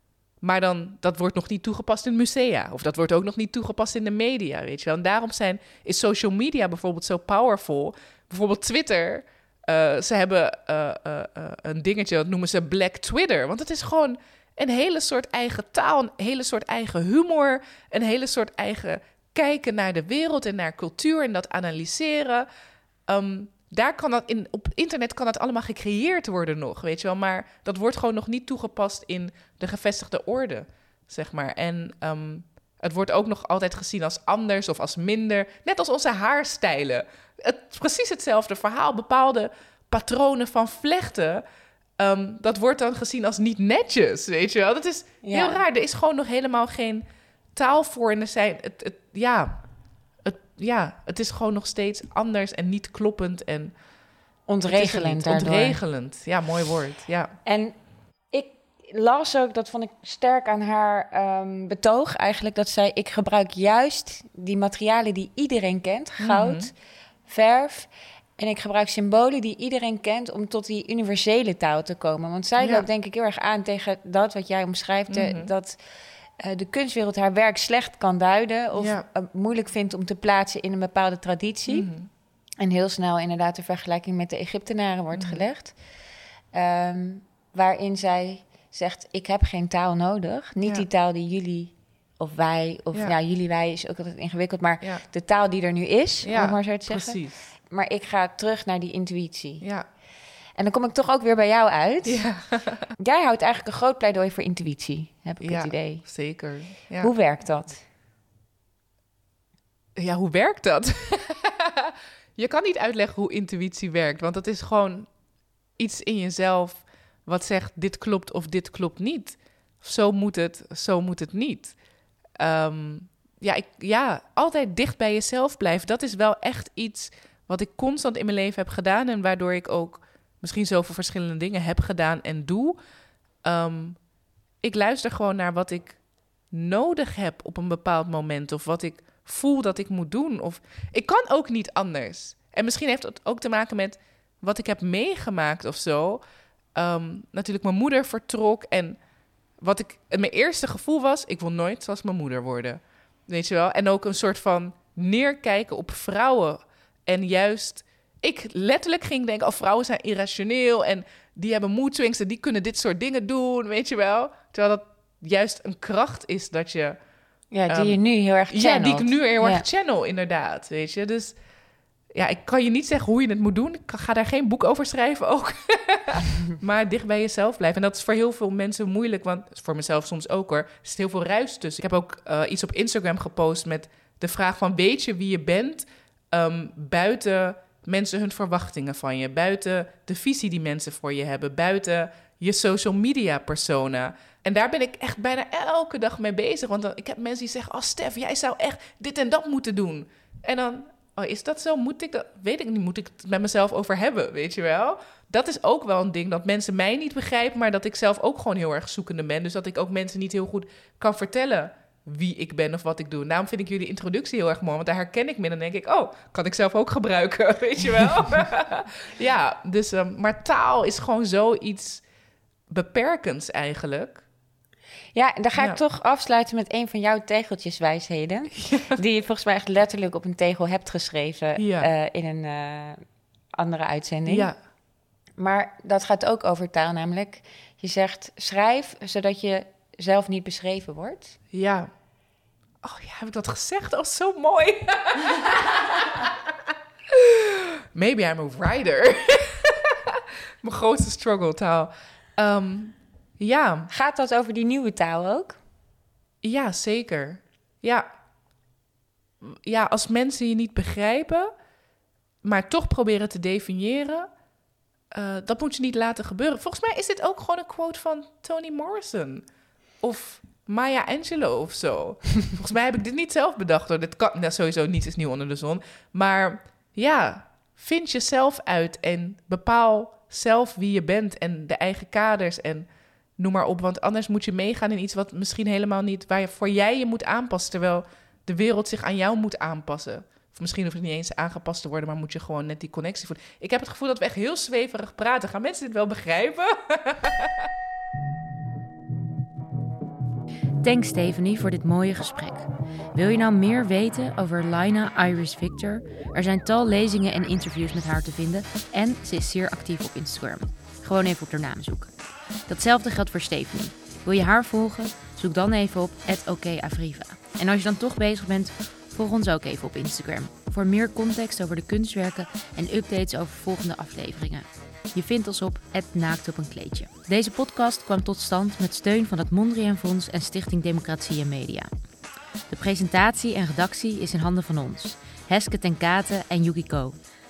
maar dan, dat wordt nog niet toegepast in musea. Of dat wordt ook nog niet toegepast in de media, weet je wel. En daarom zijn, is social media bijvoorbeeld zo powerful. Bijvoorbeeld Twitter. Uh, ze hebben uh, uh, een dingetje, dat noemen ze Black Twitter. Want het is gewoon een hele soort eigen taal, een hele soort eigen humor, een hele soort eigen kijken naar de wereld en naar cultuur en dat analyseren. Um, daar kan dat in, op internet kan dat allemaal gecreëerd worden nog, weet je wel. Maar dat wordt gewoon nog niet toegepast in de gevestigde orde, zeg maar. En um, het wordt ook nog altijd gezien als anders of als minder. Net als onze haarstijlen. Het, precies hetzelfde verhaal. Bepaalde patronen van vlechten. Um, dat wordt dan gezien als niet netjes, weet je wel. Dat is heel raar. Er is gewoon nog helemaal geen taal voor. En er zijn, het, het, ja, ja, het is gewoon nog steeds anders en niet kloppend en ontregelend. Ontregelend, ja, mooi woord. Ja. En ik las ook, dat vond ik sterk aan haar um, betoog eigenlijk, dat zij: ik gebruik juist die materialen die iedereen kent, goud, mhm. verf. En ik gebruik symbolen die iedereen kent om tot die universele taal te komen. Want zij loopt denk ik heel erg aan tegen dat wat jij omschrijft. Mhm. Dat de kunstwereld haar werk slecht kan duiden of ja. uh, moeilijk vindt om te plaatsen in een bepaalde traditie. Mm -hmm. En heel snel inderdaad de vergelijking met de Egyptenaren wordt mm -hmm. gelegd. Um, waarin zij zegt: Ik heb geen taal nodig. Niet ja. die taal die jullie of wij, of ja. ja, jullie, wij is ook altijd ingewikkeld, maar de taal die er nu is, om maar zo te zeggen. Precies. Maar ik ga terug naar die intuïtie. Ja. En dan kom ik toch ook weer bij jou uit. Ja. Jij houdt eigenlijk een groot pleidooi voor intuïtie, heb ik ja, het idee. Zeker. Ja. Hoe werkt dat? Ja, hoe werkt dat? je kan niet uitleggen hoe intuïtie werkt, want dat is gewoon iets in jezelf wat zegt: dit klopt of dit klopt niet. Zo moet het, zo moet het niet. Um, ja, ik, ja, altijd dicht bij jezelf blijven. Dat is wel echt iets wat ik constant in mijn leven heb gedaan en waardoor ik ook misschien zoveel verschillende dingen heb gedaan en doe. Um, ik luister gewoon naar wat ik nodig heb op een bepaald moment. Of wat ik voel dat ik moet doen. Of ik kan ook niet anders. En misschien heeft het ook te maken met wat ik heb meegemaakt of zo. Um, natuurlijk, mijn moeder vertrok. En wat ik. Mijn eerste gevoel was: ik wil nooit zoals mijn moeder worden. Weet je wel? En ook een soort van neerkijken op vrouwen. En juist ik letterlijk ging denken, oh, vrouwen zijn irrationeel en die hebben mood swings en die kunnen dit soort dingen doen, weet je wel. Terwijl dat juist een kracht is dat je... Ja, die um, je nu heel erg channelt. Ja, die ik nu heel erg channel, inderdaad, weet je. Dus ja, ik kan je niet zeggen hoe je het moet doen. Ik ga daar geen boek over schrijven ook. maar dicht bij jezelf blijven. En dat is voor heel veel mensen moeilijk, want voor mezelf soms ook hoor. Er zit heel veel ruis tussen. Ik heb ook uh, iets op Instagram gepost met de vraag van... weet je wie je bent um, buiten mensen hun verwachtingen van je, buiten de visie die mensen voor je hebben, buiten je social media persona. En daar ben ik echt bijna elke dag mee bezig. Want dan, ik heb mensen die zeggen: Oh, Stef, jij zou echt dit en dat moeten doen. En dan, oh, is dat zo? Moet ik dat? Weet ik niet. Moet ik het met mezelf over hebben? Weet je wel? Dat is ook wel een ding dat mensen mij niet begrijpen, maar dat ik zelf ook gewoon heel erg zoekende ben. Dus dat ik ook mensen niet heel goed kan vertellen wie ik ben of wat ik doe. Daarom vind ik jullie introductie heel erg mooi, want daar herken ik me. Dan denk ik, oh, kan ik zelf ook gebruiken, weet je wel? ja, dus, um, maar taal is gewoon zoiets beperkends eigenlijk. Ja, dan ga ik ja. toch afsluiten met een van jouw tegeltjeswijsheden. Ja. Die je volgens mij echt letterlijk op een tegel hebt geschreven ja. uh, in een uh, andere uitzending. Ja. Maar dat gaat ook over taal, namelijk je zegt schrijf zodat je zelf niet beschreven wordt. Ja. Oh ja, heb ik dat gezegd? Oh, zo mooi. Maybe I'm a writer. Mijn grootste struggle taal. Um, ja. Gaat dat over die nieuwe taal ook? Ja, zeker. Ja. Ja, als mensen je niet begrijpen, maar toch proberen te definiëren, uh, dat moet je niet laten gebeuren. Volgens mij is dit ook gewoon een quote van Toni Morrison. Of Maya Angelou of zo. Volgens mij heb ik dit niet zelf bedacht hoor. Dit kan nou, sowieso niets is nieuw onder de zon. Maar ja, vind jezelf uit en bepaal zelf wie je bent en de eigen kaders en noem maar op. Want anders moet je meegaan in iets wat misschien helemaal niet, waar je, voor jij je moet aanpassen, terwijl de wereld zich aan jou moet aanpassen. Of misschien hoeft het niet eens aangepast te worden, maar moet je gewoon net die connectie voelen. Ik heb het gevoel dat we echt heel zweverig praten. Gaan mensen dit wel begrijpen? Thanks Stephanie voor dit mooie gesprek. Wil je nou meer weten over Lina Iris Victor? Er zijn tal lezingen en interviews met haar te vinden en ze is zeer actief op Instagram. Gewoon even op haar naam zoeken. Datzelfde geldt voor Stephanie. Wil je haar volgen? Zoek dan even op @okavriva. En als je dan toch bezig bent, volg ons ook even op Instagram voor meer context over de kunstwerken en updates over volgende afleveringen. Je vindt ons op het Naakt op een kleedje. Deze podcast kwam tot stand met steun van het Mondriaan Fonds en Stichting Democratie en Media. De presentatie en redactie is in handen van ons, Heske ten Katen en Yukiko.